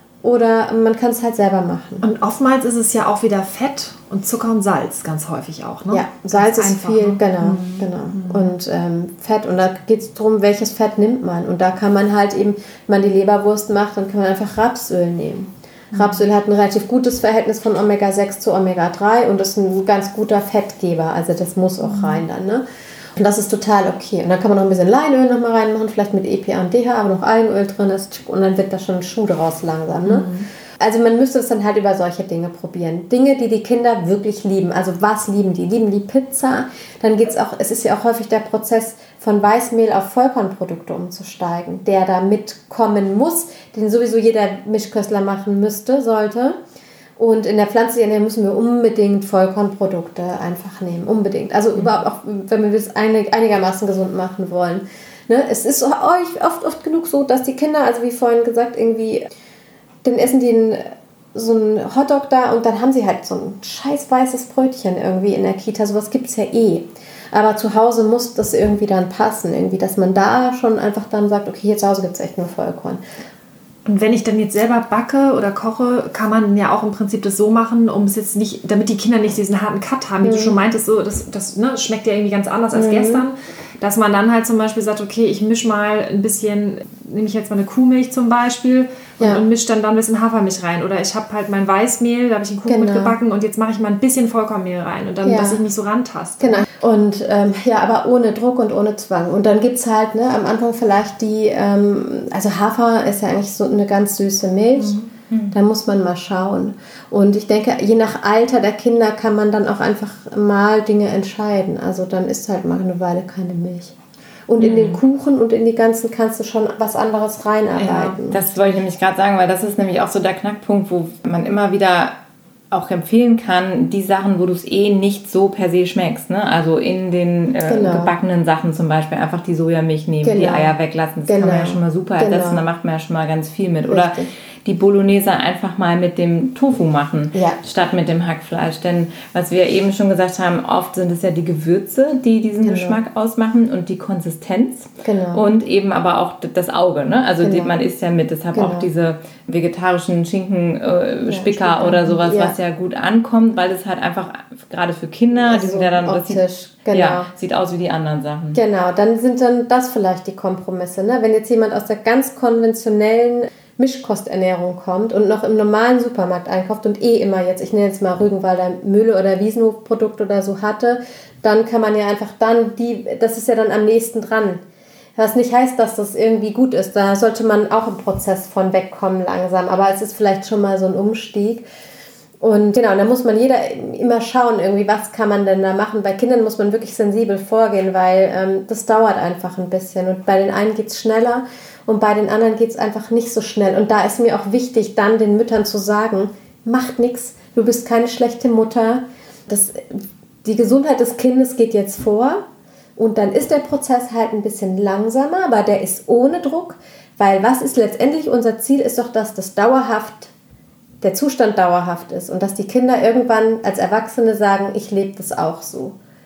Oder man kann es halt selber machen. Und oftmals ist es ja auch wieder Fett und Zucker und Salz, ganz häufig auch. Ne? Ja, Salz ist einfach, viel, ne? genau, genau. Und ähm, Fett, und da geht es darum, welches Fett nimmt man. Und da kann man halt eben, wenn man die Leberwurst macht, dann kann man einfach Rapsöl nehmen. Rapsöl hat ein relativ gutes Verhältnis von Omega-6 zu Omega-3 und ist ein ganz guter Fettgeber. Also das muss auch rein dann, ne? Und das ist total okay. Und dann kann man noch ein bisschen Leinöl noch mal reinmachen, vielleicht mit EPA und DHA, aber noch Algenöl drin ist. Und dann wird da schon ein Schuh draus langsam, ne? Also man müsste es dann halt über solche Dinge probieren. Dinge, die die Kinder wirklich lieben. Also was lieben die? Lieben die Pizza? Dann geht es auch, es ist ja auch häufig der Prozess von Weißmehl auf Vollkornprodukte umzusteigen, der da mitkommen muss, den sowieso jeder Mischköstler machen müsste, sollte. Und in der pflanzlichen Ernährung müssen wir unbedingt Vollkornprodukte einfach nehmen. Unbedingt. Also überhaupt auch, wenn wir das einig, einigermaßen gesund machen wollen. Ne? Es ist oft, oft genug so, dass die Kinder, also wie vorhin gesagt, irgendwie dann essen die einen, so einen Hotdog da und dann haben sie halt so ein scheiß weißes Brötchen irgendwie in der Kita. Sowas gibt es ja eh. Aber zu Hause muss das irgendwie dann passen, irgendwie, dass man da schon einfach dann sagt, okay, hier zu Hause gibt es echt nur Vollkorn. Und wenn ich dann jetzt selber backe oder koche, kann man ja auch im Prinzip das so machen, um es jetzt nicht, damit die Kinder nicht diesen harten Cut haben, wie Mhm. du schon meintest, so, das, das ne, schmeckt ja irgendwie ganz anders als gestern. Dass man dann halt zum Beispiel sagt, okay, ich mische mal ein bisschen, nehme ich jetzt mal eine Kuhmilch zum Beispiel und, Ja. und mische dann, dann ein bisschen Hafermilch rein. Oder ich habe halt mein Weißmehl, da habe ich einen Kuchen Genau. mitgebacken und jetzt mache ich mal ein bisschen Vollkornmehl rein und dann, Ja. dass ich mich so rantaste. Genau. Und ähm, ja, aber ohne Druck und ohne Zwang. Und dann gibt es halt ne, am Anfang vielleicht die, ähm, also Hafer ist ja eigentlich so eine ganz süße Milch. Da muss man mal schauen. Und ich denke, je nach Alter der Kinder kann man dann auch einfach mal Dinge entscheiden. Also dann ist halt mal eine Weile keine Milch. Und in den Kuchen und in die ganzen kannst du schon was anderes reinarbeiten. Das wollte ich nämlich gerade sagen, weil das ist nämlich auch so der Knackpunkt, wo man immer wieder auch empfehlen kann, die Sachen, wo du es eh nicht so per se schmeckst. Ne? Also in den äh, Genau. gebackenen Sachen zum Beispiel einfach die Sojamilch nehmen, die Genau. Eier weglassen. Das kann man ja Genau. schon mal super Genau. ersetzen, da macht man ja schon mal ganz viel mit. Oder Richtig. Die Bolognese einfach mal mit dem Tofu machen, Ja. statt mit dem Hackfleisch. Denn was wir eben schon gesagt haben, oft sind es ja die Gewürze, die diesen Genau. Geschmack ausmachen und die Konsistenz. Genau. Und eben aber auch das Auge. Ne? Also die, Genau. man isst ja mit, deshalb Genau. auch diese vegetarischen Schinken, äh, Spicker Spicker. oder sowas, Ja. was ja gut ankommt, weil es halt einfach gerade für Kinder, die Also sind ja dann, das optisch, sieht, genau. ja, sieht aus wie die anderen Sachen. Genau, dann sind dann das vielleicht die Kompromisse. Ne? Wenn jetzt jemand aus der ganz konventionellen Mischkosternährung kommt und noch im normalen Supermarkt einkauft und eh immer jetzt, ich nenne jetzt mal Rügenwalder Mühle oder Wiesenhof-Produkt oder so hatte, dann kann man ja einfach dann die, das ist ja dann am nächsten dran. Was nicht heißt, dass das irgendwie gut ist. Da sollte man auch im Prozess von wegkommen langsam. Aber es ist vielleicht schon mal so ein Umstieg. Und genau, da muss man jeder immer schauen, irgendwie, was kann man denn da machen. Bei Kindern muss man wirklich sensibel vorgehen, weil ähm, das dauert einfach ein bisschen. Und bei den einen geht es schneller und bei den anderen geht es einfach nicht so schnell. Und da ist mir auch wichtig, dann den Müttern zu sagen, macht nichts, du bist keine schlechte Mutter. Das, die Gesundheit des Kindes geht jetzt vor. Und dann ist der Prozess halt ein bisschen langsamer, aber der ist ohne Druck, weil was ist letztendlich unser Ziel, ist doch, dass das dauerhaft der Zustand dauerhaft ist und dass die Kinder irgendwann als Erwachsene sagen, ich lebe das auch so.